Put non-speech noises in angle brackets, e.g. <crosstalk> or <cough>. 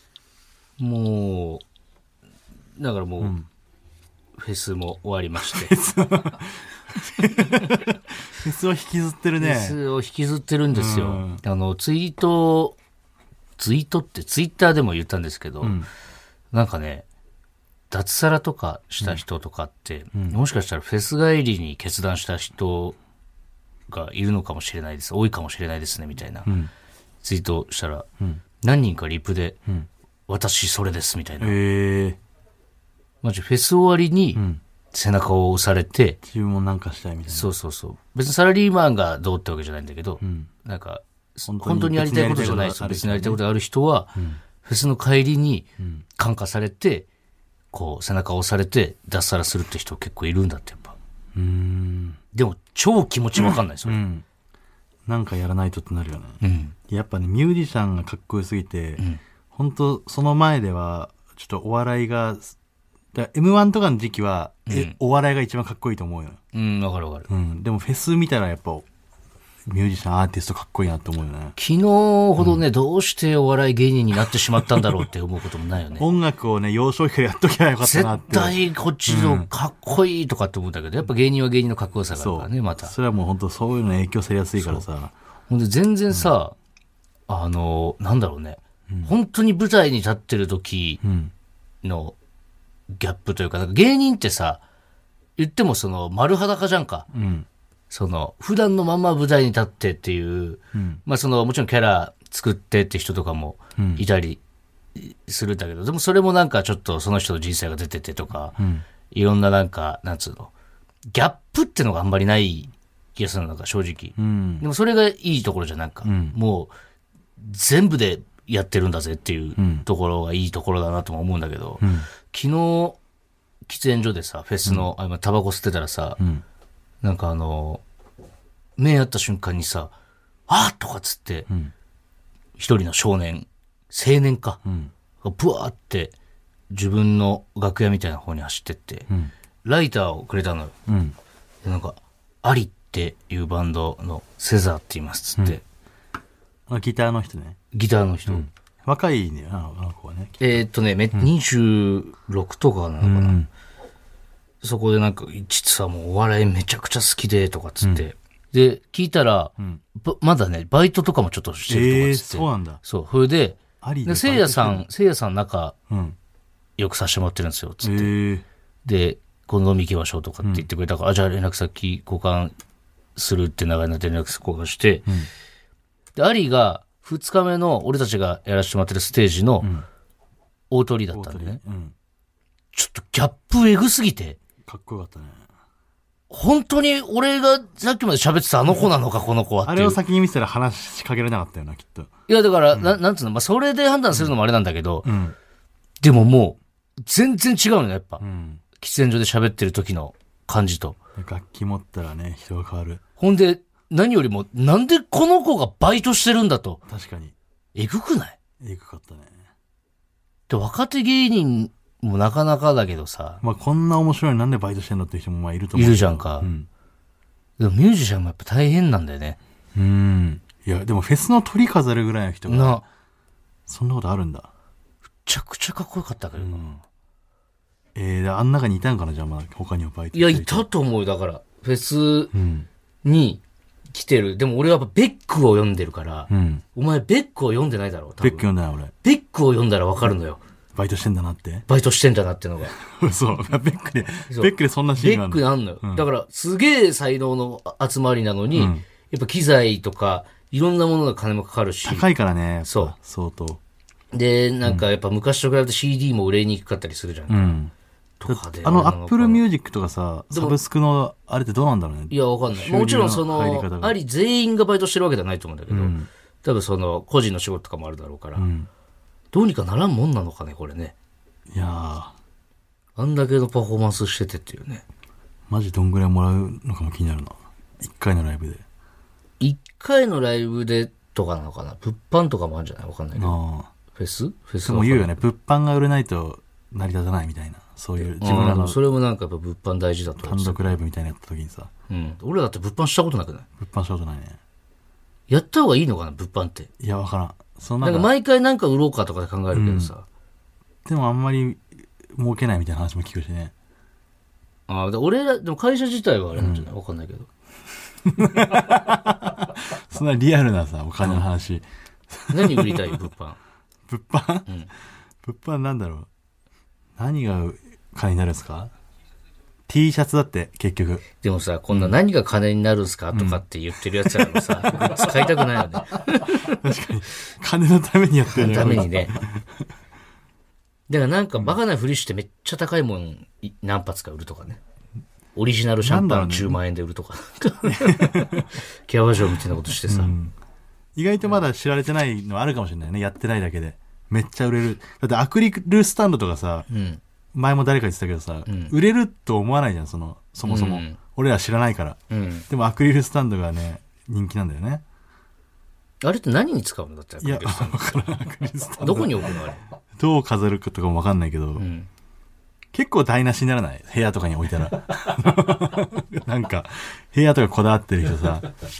もう、だからもう、フェスも終わりまして。フフェスを引きずってるェね。スを引きずってるんですよ。うんあの、ツイート、ツイートってツイッターでも言ったんですけど、んなんかね、脱サラとかした人とかって、もしかしたらフェス帰りに決断した人がいるのかもしれないです。多いかもしれないですね、みたいな。んツイートしたら、うん何人かリプで、ん私それです、みたいな。ええマジフェス終わりにん背中を押されて、注文なんかしたいみたいな。そうそうそう。別にサラリーマンがどうってわけじゃないんだけど、んなんか、本本当当ににやりたいことじゃないです。別別ににややりりたたいいこことがある人は、フェスの帰りにん感化されて、こう、背中を押されて脱サラするって人結構いるんだって、やっぱ。うーん。でも、超気持ちわかんない、そうれ。ん。なんかやらないとってなるよね。うん。やっぱね、ミュージシャンがかっこよすぎて、ん本当その前では、ちょっとお笑いが、だ M1 とかの時期は、えお笑いが一番かっこいいと思うよ。うん、わかるわかる。うん。でもフェス見たらやっぱ、ミュージシャン、アーティストかっこいいなと思うよね。昨日ほどね、どうしてお笑い芸人になってしまったんだろうって思うこともない <laughs> よね。音楽をね、幼少期からやっときゃよかった絶なって。対こっちのかっこいいとかって思うんだけど、やっぱ芸人は芸人のかっこよさがあるそからう。ね、また。それはもう本当そういうの影響されやすいからさ。ほんで全然さ、あの、なんだろうね、本当に舞台に立ってる時うん。のギャップというか、なんか芸人ってさ、言ってもその丸裸じゃんか。うん。その、普段のまま舞台に立ってっていう、うん。まあその、もちろんキャラ作ってって人とかもうんいたりするんだけど、でもそれもなんかちょっとその人の人生が出ててとか、うん。いろんななんか、なんつうの、ギャップってのがあんまりない気がするのなんか正直。うん。でもそれがいいところじゃんなんか、んもう全部でやってるんだぜっていんうところがいいところだなとも思うんだけど、うん。昨日喫煙所でさフェスの、あ今タバコ吸ってたらさ、んなんかあの目合った瞬間にさ「あっ!」とかっつってうん。一人の少年青年かうん。がブワーって自分の楽屋みたいな方に走ってって、うん。ライターをくれたのよ。うん。でなんか、アリっていうバンドのセザーって言いますっつって、あのギターの人ね。ギターの人。若いんだよな、あの子はね。えーっとね、め26とかなのかな、んそこでなんか、実はもうお笑いめちゃくちゃ好きで、とかっつって。で、聞いたら、んばまだね、バイトとかもちょっとしてええるとかっつって。そうなんだ。そう、それで、ありでせいやさ。ん、せいやさん仲うん。良くさせてもらってるんですよ、つえって。え。で、今度飲み行きましょうとかって言ってくれたから、あ、じゃあ連絡先交換するって流れになって連絡先交換して、で、アリが2日目の俺たちがやらせてもらってるステージのん大鳥だ大ったんで鳥ね、ね。うん。ちょっとギャップエグすぎて、かっこよかったね。本当に俺がさっきまで喋ってたあの子なのか、この子はあっていれう。を先に見せたら話しかけられなかったよな、きっと。いや、だから、ななんつうの、まあ、それで判断するのもあれなんだけど、うん。でももう、全然違うのよ、やっぱ。うん。喫煙所で喋ってる時の感じと。楽器持ったらね、人が変わる。ほんで、何よりも、なんでこの子がバイトしてるんだと。確かに。えぐくないえぐかったね。で若手芸人もなかなかだけどさ、まあこんな面白いのなんでバイトしてんのっていう人もまあいると思う。いるじゃんかうん。でもミュージシャンもやっぱ大変なんだよね。うん。いや、でもフェスの鳥飾るぐらいの人が、な、そんなことあるんだ。めちゃくちゃかっこよかったけどな。えー、であん中にいたんかなじゃあまだ他にもバイトいや、いたと思うよ、だから。フェスうん。に来てる。でも俺はやっぱベックを読んでるから、うん。お前ベックを読んでないだろ、多ベッ分ク読んだな、俺。ベックを読んだらわかるのよ。バイトしてんだなって。バイトしてんだなってのが。 <laughs> そう。ベックで、 <laughs> そうベックでそんなシーベンがあッるクのなんのよ。だから、すげえ才能の集まりなのに、やっぱ機材とか、いろんなものが金もかかるし、高いからね。やっぱそう。相当。で、なんかやっぱ昔と比べて CD も売れにくかったりするじゃん。うん。とかで。あの、アップルュミュージックとかさ、でサもブスクの、あれってどうなんだろうね。いや、わかんない。収入のもちろんそ入り方の、があり全員がバイトしてるわけじゃないと思うんだけど、うん多分その、個人の仕事とかもあるだろうから、うん。どうにかならんもんなのかね、これね。いやー、あんだけのパフォーマンスしててっていうね。マジどんぐらいもらうのかも気になるな。一回のライブで。一回のライブでとかなのかな物販とかもあるんじゃないわかんないけど。ああ。フェスフェスでも言うよね、物販が売れないと成り立たないみたいな。そういう、自自分分ららのそれもなんかやっぱ物販大事だと思単ってた独ライブみたいなのやった時にさ、うん。俺らだって物販したことなくない物販したことないね。やった方がいいのかな、物販って。いや、わからん。そのななんんかか毎回なんか売ろうかとかで考えるけどさ。でもあんまり儲けないみたいな話も聞くしね。ああ、で俺ら、でも会社自体はあれなんじゃないわかんないけど。そんなリアルなさ、お金の話。何売りたい、物販。物販、物販なんだろう。何が金になるんですか ?T シャツだって、結局。でもさ、こんな何が金になるんすかとかって言ってるやつらもさ、 <laughs> 使いたくないよね。金のためにやってるじゃたんめに <laughs> ね。だからなんかバカなふりしてめっちゃ高いもんい何発か売るとかね。オリジナルシャンパン10万円で売るとか。 <laughs> キャバ嬢みたいなことしてさ。意外とまだ知られてないのあるかもしれないね。やってないだけで。めっちゃ売れる。だってアクリルスタンドとかさ、うん。前も誰か言ってたけどさ、売れると思わないじゃん、その、そもそも。うん俺ら知らないから。うん。でもアクリルスタンドがね、人気なんだよね。あれって何に使うのだっていや、わからん。アクリルスタンどド。こに置くのあれ。どう飾るかとかもわかんないけど、うん。結構台無しにならない部屋とかに置いたら。 <laughs> なんか、部屋とかこだわってる人さ、